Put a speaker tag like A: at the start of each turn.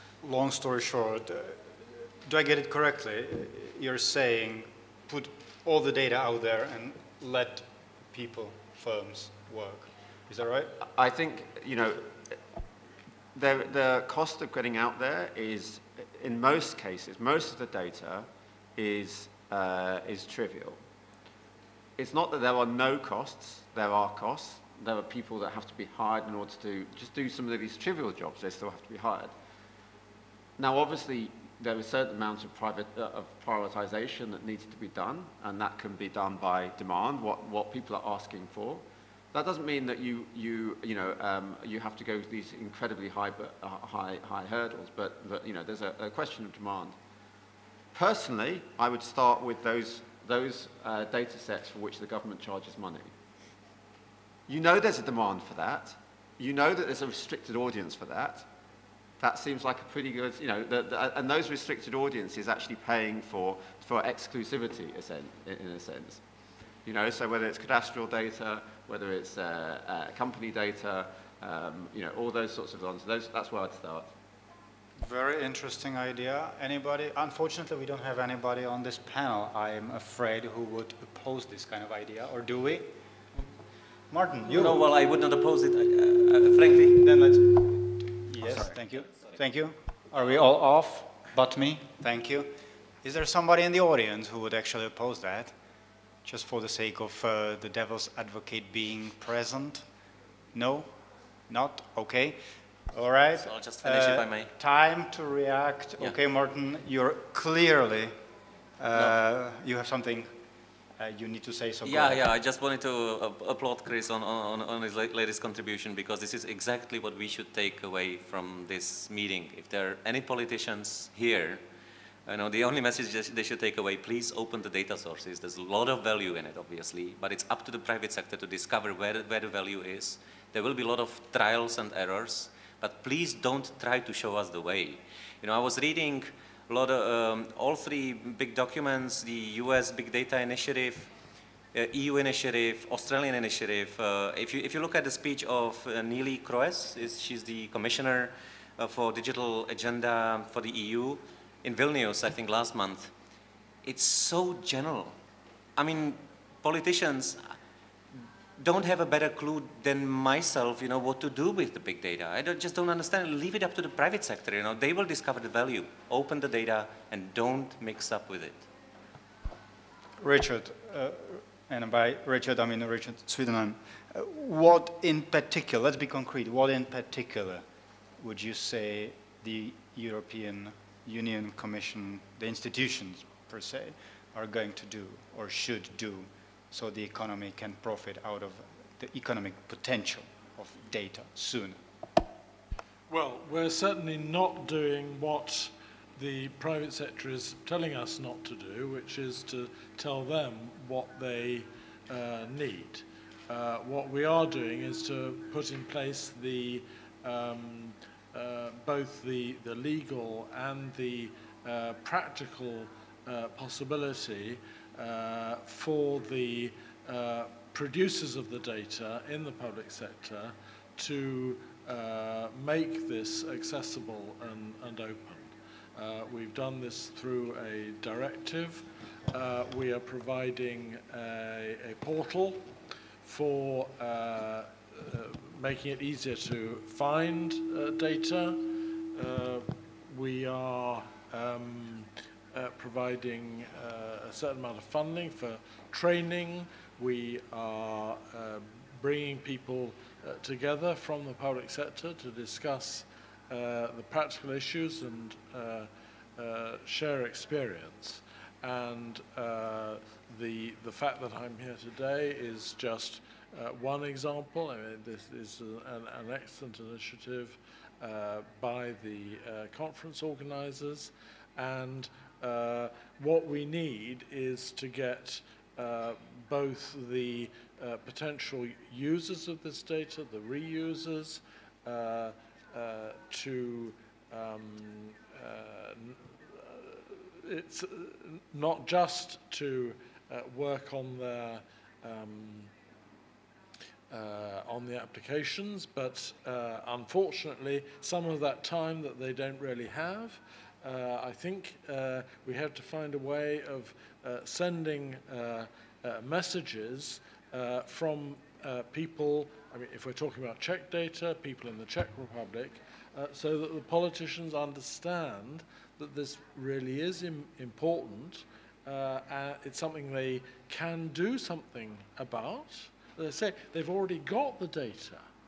A: Long story short, uh, do I get it correctly? You're saying put all the data out there and let people, firms work. Is that right?
B: I think, you know, the, the cost of getting out there is, in most cases, most of the data is, uh, is trivial. It's not that there are no costs, there are costs. There are people that have to be hired in order to just do some of these trivial jobs, they still have to be hired. Now, obviously, there is a certain amount of, private, uh, of prioritization that needs to be done, and that can be done by demand, what, what people are asking for. That doesn't mean that you, you, you, know, um, you have to go these incredibly high, uh, high, high hurdles, but, but you know, there's a, a, question of demand. Personally, I would start with those, those uh, data sets for which the government charges money. You know there's a demand for that. You know that there's a restricted audience for that that seems like a pretty good, you know, the, the, and those restricted audiences actually paying for, for exclusivity in a sense. You know, so whether it's cadastral data, whether it's uh, uh, company data, um, you know, all those sorts of ones, those, that's where I'd start.
A: Very interesting idea. Anybody? Unfortunately, we don't have anybody on this panel, I'm afraid, who would oppose this kind of idea, or do we? Martin, you?
C: No, well, I would not oppose it, uh, uh frankly.
A: Then let's Yes, thank you. Thank you. Are we all off but me? Thank you. Is there somebody in the audience who would actually oppose that? just for the sake of uh, the devil's advocate being present? No? Not? Okay. All right.
C: So I'll just finish if I may.
A: Time to react.
C: Yeah.
A: Okay, Martin, you're clearly, uh, you have something uh, you need to say. So
C: Yeah, yeah. I just wanted to uh, applaud Chris on, on, on his latest contribution because this is exactly what we should take away from this meeting. If there are any politicians here, you know, the only message they should take away, please open the data sources. There's a lot of value in it, obviously, but it's up to the private sector to discover where, where the value is. There will be a lot of trials and errors, but please don't try to show us the way. You know, I was reading a lot of, um, all three big documents, the US Big Data Initiative, uh, EU initiative, Australian initiative. Uh, if, you, if you look at the speech of uh, Neelie Kroes, is, she's the commissioner uh, for digital agenda for the EU in Vilnius, I think last month, it's so general. I mean, politicians don't have a better clue than myself, you know, what to do with the big data. I don't, just don't understand. Leave it up to the private sector, you know. They will discover the value. Open the data and don't mix up with it.
A: Richard, uh, and by Richard I mean Richard Swetenham, uh, what in particular, let's be concrete, what in particular would you say the European Union Commission, the institutions per se, are going to do or should do so the economy can profit out of the economic potential of data soon?
D: Well, we're certainly not doing what the private sector is telling us not to do, which is to tell them what they uh, need. Uh, what we are doing is to put in place the um, uh, both the, the legal and the uh, practical uh, possibility for the uh, producers of the data in the public sector to uh, make this accessible and, and open. Uh, we've done this through a directive. Uh, we are providing a, a portal for uh, uh, making it easier to find uh, data. Uh, we are um, uh, providing uh, a certain amount of funding for training. We are uh, bringing people uh, together from the public sector to discuss uh, the practical issues and share experience. And the, the fact that I'm here today is just uh, one example. I mean, this is an, an excellent initiative uh, by the uh, conference organizers. And uh, what we need is to get uh, both the uh, potential users of this data, the reusers, uh, uh, to um, it's not just to work on their um, uh, on the applications, but uh, unfortunately, some of that time that they don't really have, uh, I think uh, we have to find a way of uh, sending uh, uh, messages uh, from people, I mean, if we're talking about Czech data, people in the Czech Republic, so that the politicians understand that this really is Im- important. It's something they can do something about. I say, they've already got the data.